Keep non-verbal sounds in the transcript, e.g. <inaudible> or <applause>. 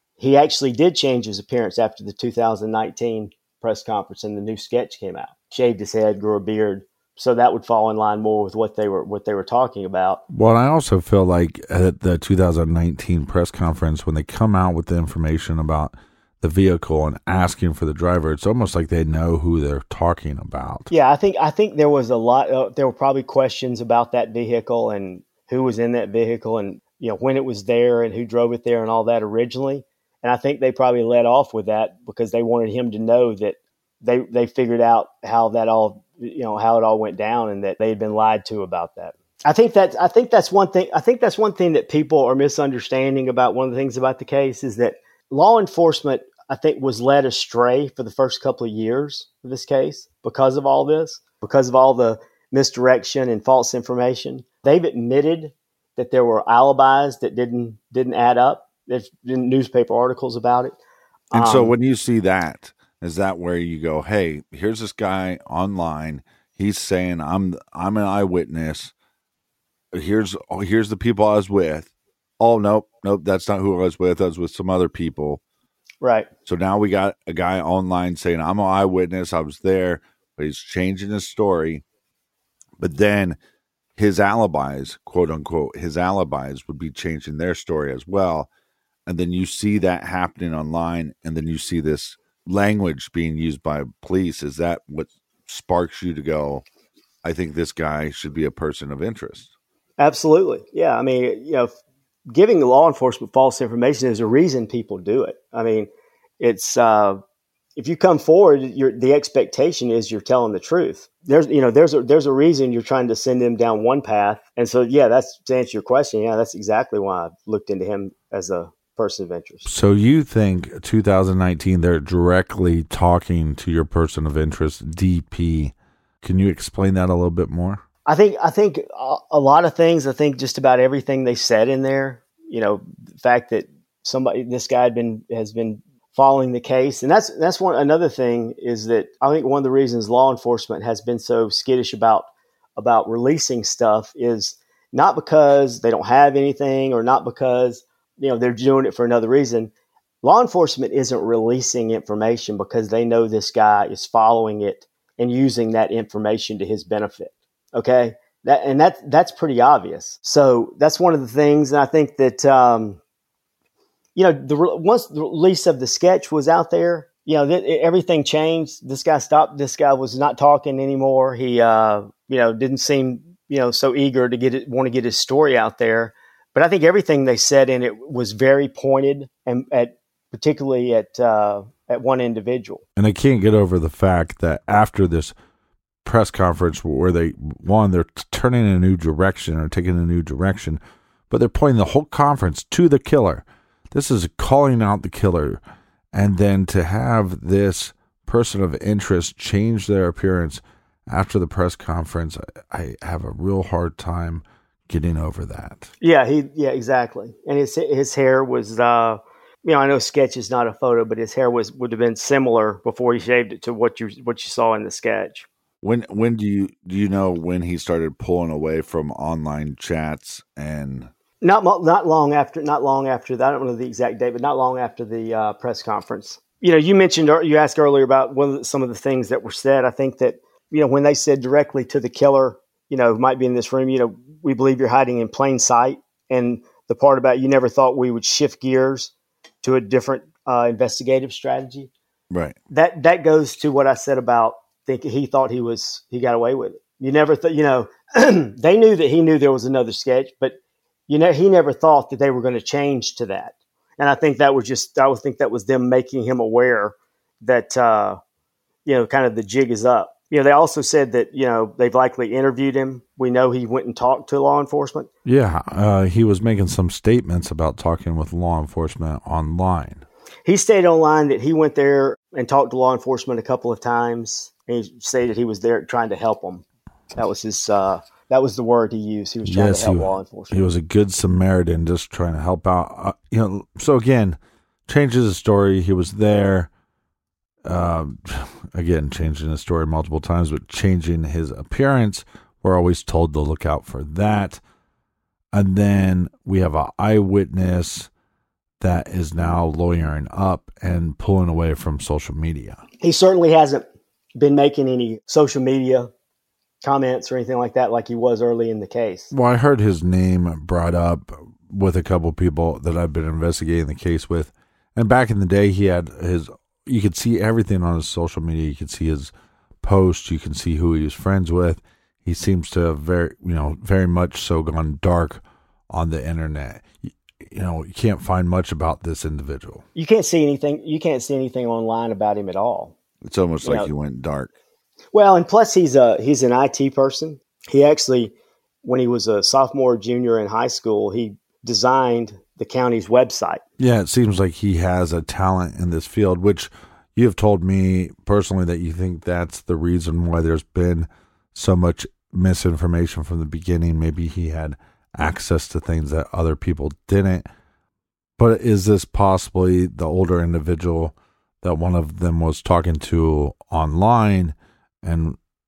He actually did change his appearance after the 2019 press conference and the new sketch came out. Shaved his head, grew a beard. So that would fall in line more with what they were what they were talking about. Well, I also feel like at the 2019 press conference when they come out with the information about the vehicle and asking for the driver. It's almost like they know who they're talking about. Yeah, I think I think there was a lot. Uh, there were probably questions about that vehicle and who was in that vehicle and you know when it was there and who drove it there and all that originally. And I think they probably led off with that because they wanted him to know that they they figured out how that all you know how it all went down and that they had been lied to about that. I think that I think that's one thing. I think that's one thing that people are misunderstanding about one of the things about the case is that law enforcement, I think, was led astray for the first couple of years of this case because of all this, because of all the misdirection and false information. They've admitted that there were alibis that didn't didn't add up. There's been newspaper articles about it. And um, so when you see that, is that where you go, "Hey, here's this guy online. He's saying I'm I'm an eyewitness. Here's here's the people I was with. Oh nope, nope, that's not who I was with. I was with some other people. Right. So now we got a guy online saying I'm an eyewitness. I was there, but he's changing his story. But then his alibis, quote unquote, his alibis would be changing their story as well. And then you see that happening online, and then you see this language being used by police. Is that what sparks you to go, I think this guy should be a person of interest? Absolutely. Yeah. I mean, you know, giving law enforcement false information is a reason people do it. I mean, it's, uh, if you come forward, you're the expectation is you're telling the truth. There's, you know, there's a, there's a reason you're trying to send him down one path. And so, yeah, that's to answer your question. Yeah, that's exactly why I looked into him as a person of interest. So you think 2019 they're directly talking to your person of interest, DP. Can you explain that a little bit more? I think I think a lot of things. I think just about everything they said in there. You know, the fact that somebody, this guy had been has been following the case, and that's that's one another thing is that I think one of the reasons law enforcement has been so skittish about about releasing stuff is not because they don't have anything or not because you know they're doing it for another reason. Law enforcement isn't releasing information because they know this guy is following it and using that information to his benefit. Okay, that and that that's pretty obvious. So that's one of the things, and I think that um, you know the once the release of the sketch was out there, you know th- everything changed. This guy stopped. This guy was not talking anymore. He uh, you know didn't seem you know so eager to get it, want to get his story out there. But I think everything they said in it was very pointed and at particularly at uh, at one individual. And I can't get over the fact that after this press conference where they one they're turning in a new direction or taking a new direction, but they're pointing the whole conference to the killer. This is calling out the killer, and then to have this person of interest change their appearance after the press conference, I have a real hard time getting over that. Yeah, he yeah exactly, and his his hair was. uh you know, I know sketch is not a photo, but his hair was would have been similar before he shaved it to what you what you saw in the sketch. When when do you do you know when he started pulling away from online chats and not not long after not long after that I don't know the exact date but not long after the uh, press conference. You know, you mentioned you asked earlier about one some of the things that were said. I think that you know when they said directly to the killer, you know, who might be in this room, you know, we believe you're hiding in plain sight, and the part about you never thought we would shift gears to a different uh, investigative strategy. Right. That that goes to what I said about think he thought he was he got away with it. You never thought, you know, <clears throat> they knew that he knew there was another sketch, but you know, he never thought that they were going to change to that. And I think that was just, I would think that was them making him aware that, uh, you know, kind of the jig is up. You know, they also said that, you know, they've likely interviewed him. We know he went and talked to law enforcement. Yeah. Uh, he was making some statements about talking with law enforcement online. He stayed online that he went there and talked to law enforcement a couple of times he stated he was there trying to help them. That was his. Uh, that was the word he used. He was trying yes, to help he, law enforcement. He was a good Samaritan, just trying to help out. Uh, you know. So again, changes the story. He was there. Uh, again, changing the story multiple times, but changing his appearance. We're always told to look out for that. And then we have an eyewitness that is now lawyering up and pulling away from social media. He certainly hasn't been making any social media comments or anything like that like he was early in the case. Well, I heard his name brought up with a couple people that I've been investigating the case with, And back in the day, he had his. You could see everything on his social media. You could see his posts. You can see who he was friends with. He seems to have very, you know, very much so gone dark on the internet. You, you know, you can't find much about this individual. You can't see anything. You can't see anything online about him at all. It's almost You like know- he went dark. Well, and plus he's a he's an IT person. He actually, when he was a sophomore, junior in high school, he designed the county's website. Yeah, it seems like he has a talent in this field, which you have told me personally that you think that's the reason why there's been so much misinformation from the beginning. Maybe he had access to things that other people didn't. But is this possibly the older individual that one of them was talking to online and